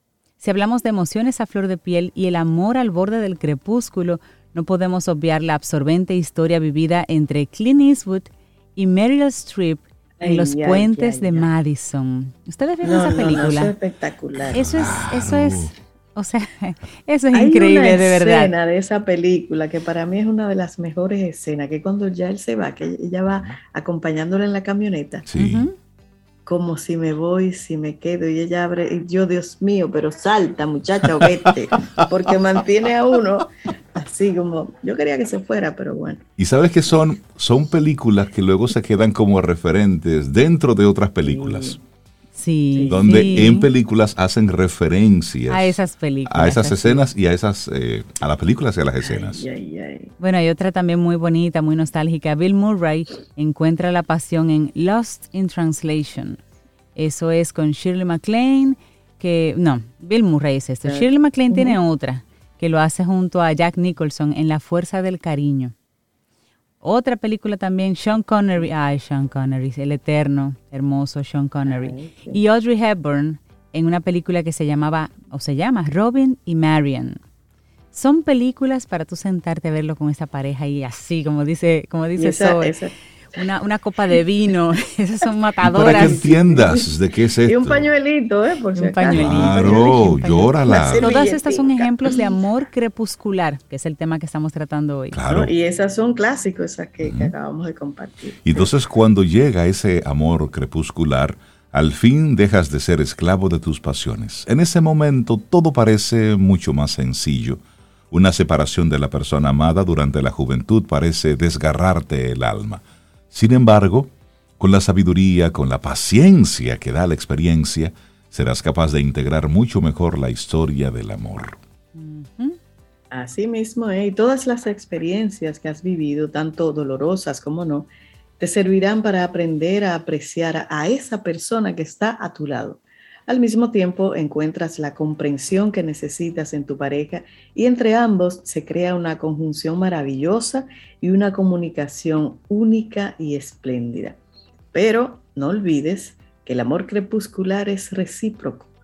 Si hablamos de emociones a flor de piel y el amor al borde del crepúsculo, no podemos obviar la absorbente historia vivida entre Clint Eastwood y Meryl Streep en los puentes de Madison. ¿Ustedes ven esa película? eso es espectacular. Eso es, eso es o sea, eso es increíble, de verdad. Hay una escena de esa película que para mí es una de las mejores escenas, que cuando ya él se va, que ella va acompañándole en la camioneta. Sí. Como si me voy, si me quedo, y ella abre, y yo, Dios mío, pero salta, muchacha, o vete, porque mantiene a uno así como, yo quería que se fuera, pero bueno. Y sabes que son, son películas que luego se quedan como referentes dentro de otras películas. Sí, donde en películas hacen referencias a esas películas. A esas escenas y a esas eh, a las películas y a las escenas. bueno, hay otra también muy bonita, muy nostálgica. Bill Murray encuentra la pasión en Lost in Translation. Eso es con Shirley MacLaine, que no, Bill Murray es esto. Shirley MacLaine tiene otra que lo hace junto a Jack Nicholson en La Fuerza del Cariño. Otra película también, Sean Connery, ay, Sean Connery, el eterno, hermoso Sean Connery. Y Audrey Hepburn en una película que se llamaba, o se llama, Robin y Marion. Son películas para tú sentarte a verlo con esa pareja y así, como dice, como dice Zoe una, una copa de vino, esas son matadoras. Para que entiendas de qué es esto. Y un pañuelito, ¿eh? Por si un pañuelito. Claro, llórala. Todas estas son ejemplos de amor crepuscular, que es el tema que estamos tratando hoy. Claro. Y esas son clásicos, esas que, que acabamos de compartir. Y entonces cuando llega ese amor crepuscular, al fin dejas de ser esclavo de tus pasiones. En ese momento todo parece mucho más sencillo. Una separación de la persona amada durante la juventud parece desgarrarte el alma. Sin embargo, con la sabiduría, con la paciencia que da la experiencia, serás capaz de integrar mucho mejor la historia del amor. Así mismo, ¿eh? y todas las experiencias que has vivido, tanto dolorosas como no, te servirán para aprender a apreciar a esa persona que está a tu lado. Al mismo tiempo encuentras la comprensión que necesitas en tu pareja y entre ambos se crea una conjunción maravillosa y una comunicación única y espléndida. Pero no olvides que el amor crepuscular es recíproco.